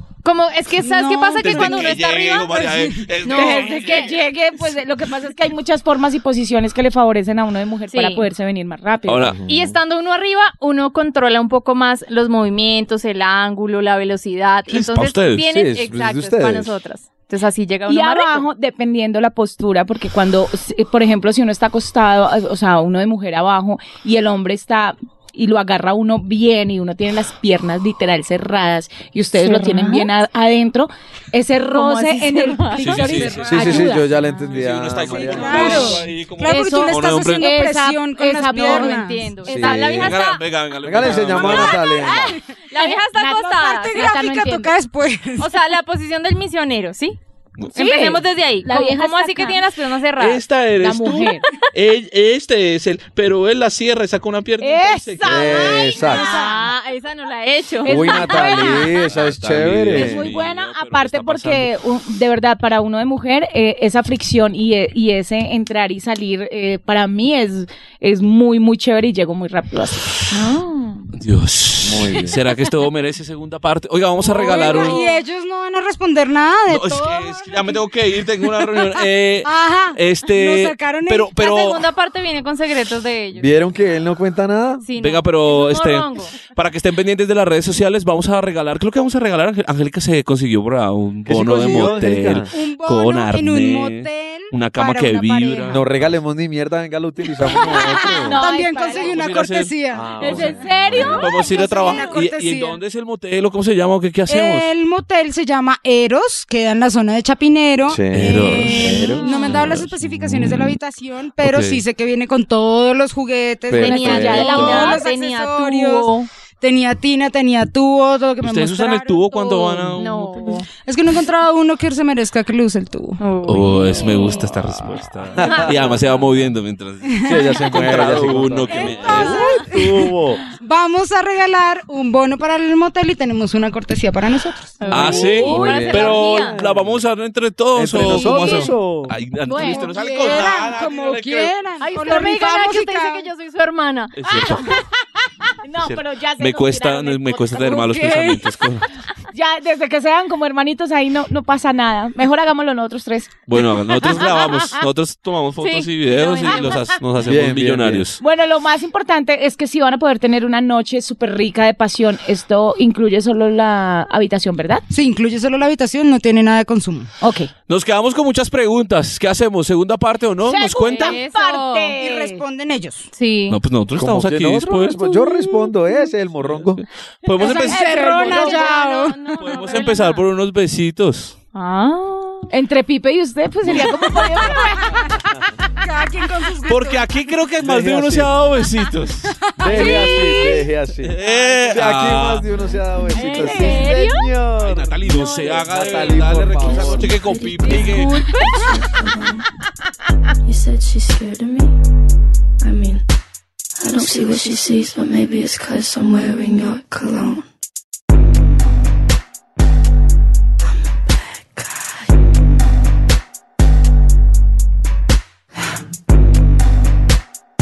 Como, es que, ¿sabes No, qué pasa? Que desde cuando que uno está arriba... no. desde que llegue, pues lo que pasa es que hay muchas formas y posiciones que le favorecen a uno de mujer Sí. para poderse venir más rápido. Ahora, Y estando uno arriba, uno controla un poco más los movimientos, el ángulo, la velocidad. Sí, es Entonces, pa' ustedes, tienen- sí, es- es de exacto, es ustedes. para nosotras. Entonces, así llega uno Y más rico. abajo, dependiendo la postura, porque cuando, eh, por ejemplo, si uno está acostado, eh, o sea, uno de mujer abajo y el hombre está y lo agarra uno bien y uno tiene las piernas literal cerradas y ustedes lo tienen bien a- adentro, ese roce así en el cerradas? Sí, sí, sí, clítoris sí, Sí, sí, sí, ayuda. yo ya la entendí. si a uno está ahí como- Mariana. claro. ahí como- Claro, porque tú Eso- le Ahora, estás hombre, haciendo esa- presión con esa las porra, No, no piernas. entiendo. Sí. Está- La vieja Venga, está... venga, venga. Venga, le enseñamos a Natalia. La vieja está Nat- acostada. Parte ¿sí? Nata no gráfica entiende. toca después. O sea, la posición del misionero, ¿sí? Empecemos desde ahí. La ¿Cómo, vieja cómo está así que acá. tiene las piernas cerradas? Esta La eres tú. mujer. Él- este es el. Pero él la cierra y saca una pierna. ¡Esa! Exacto. Ah, esa no la he hecho. Uy, Esa- Natalie, esa es Natalie, chévere. Es muy Niño, buena, pero ¿qué aparte está porque un- de verdad para uno de mujer eh, esa fricción y, e- y ese entrar y salir eh, para mí es, es muy muy chévere y llego muy rápido así. Dios. Muy bien. ¿Será que esto merece segunda parte? Oiga, vamos a regalar Oiga, un. Y ellos no van a responder nada de No, es todo. que, es que ya me tengo que ir, tengo una reunión. Eh, Ajá. este. Nos sacaron el- pero, pero. La segunda parte viene con secretos de ellos. ¿Vieron que él no cuenta nada? Sí, no. Venga, pero Es un este, morrongo. para que estén pendientes de las redes sociales, vamos a regalar, creo que vamos a regalar, Ángel- Angélica se consiguió por ahí un ¿Qué se bono de consiguió, motel, Angélica? Un bono con arnés, en un motel una cama para que una vibra. pareja. No regalemos ni mierda, venga, lo utilizamos. nosotros. No, También es para- Vamos conseguí a una ir a hacer- cortesía. Ah, ¿Es bueno. en serio? Vamos a ir yo a soy una trabajar. ¿Y, y cortesía. dónde es el motel o cómo se llama o qué, qué hacemos? El motel se llama Eros, queda en la zona de Chapinero. Sí. Eh, Eros. No me han dado las especificaciones de la habitación, pero Mm. Ok. sí sé que viene con todos los juguetes, Perfecto. venía Tenía ya tina, todos los tenía accesorios, tubo. tenía tina, tenía tubo, todo lo que me ¿Ustedes usan el mostraron, tubo cuando todo. van a un No. motel? Es que no encontraba uno que se merezca que le use el tubo. Oh, es, me gusta esta respuesta. Y además se va moviendo mientras. Sí, ella se encuentra, ella se Encontrado uno encuentra. que me. Uy, tuvo. Vamos a regalar un bono para el motel y tenemos una cortesía para nosotros. Ah, sí. Muy Uy, van a bien. hacer Pero orgía. la vamos a usar entre todos. ¿Entre o cómo nosotros hacemos? o? Ay, Natalie, Bueno, usted no sale con Quieran, nada. como no le creo. quieran. Ay, O usted lo me gana rifamos que y usted dice cada- que yo soy su hermana. Es cierto. No, Cierto. pero ya se Me nos cuesta, tiraron el me cuesta podcast. tener malos Ok. pensamientos. con- Ya desde que sean como hermanitos ahí no, no pasa nada. Mejor hagámoslo nosotros tres. Bueno, nosotros grabamos, nosotros tomamos fotos Sí, y videos lo y los ha- nos hacemos Bien, bien, millonarios. Bueno, lo más importante es que sí van a poder tener una noche súper rica de pasión. Esto incluye solo la habitación, ¿verdad? Sí, incluye solo la habitación, no tiene nada de consumo. Ok. Nos quedamos con muchas preguntas. ¿Qué hacemos? ¿Segunda parte o no? ¿Nos cuentan? Eso. parte. Y responden ellos. Sí. No, pues nosotros Como estamos que Pues, aquí no, dispuestos. respondo, yo respondo, ese es el morrongo. Podemos, Esa empezar- encerrona ya. No, no, no, podemos no, no, empezar no. por unos besitos. Ah. Entre Pipe y usted, pues sería como Cada quien con sus gustos. Porque aquí creo que más de Deje uno así. se ha dado besitos. Deje así, deje así. Eh, Aquí ah. más de uno se ha dado besito. ¿En Sí, serio? señor. Natalie, no se haga de Natalie, verdad, por le recuerdo esa favor. noche que con Pipe y que- You said she's scared of me? I mean, I don't see what she sees, but maybe it's cause I'm wearing your cologne.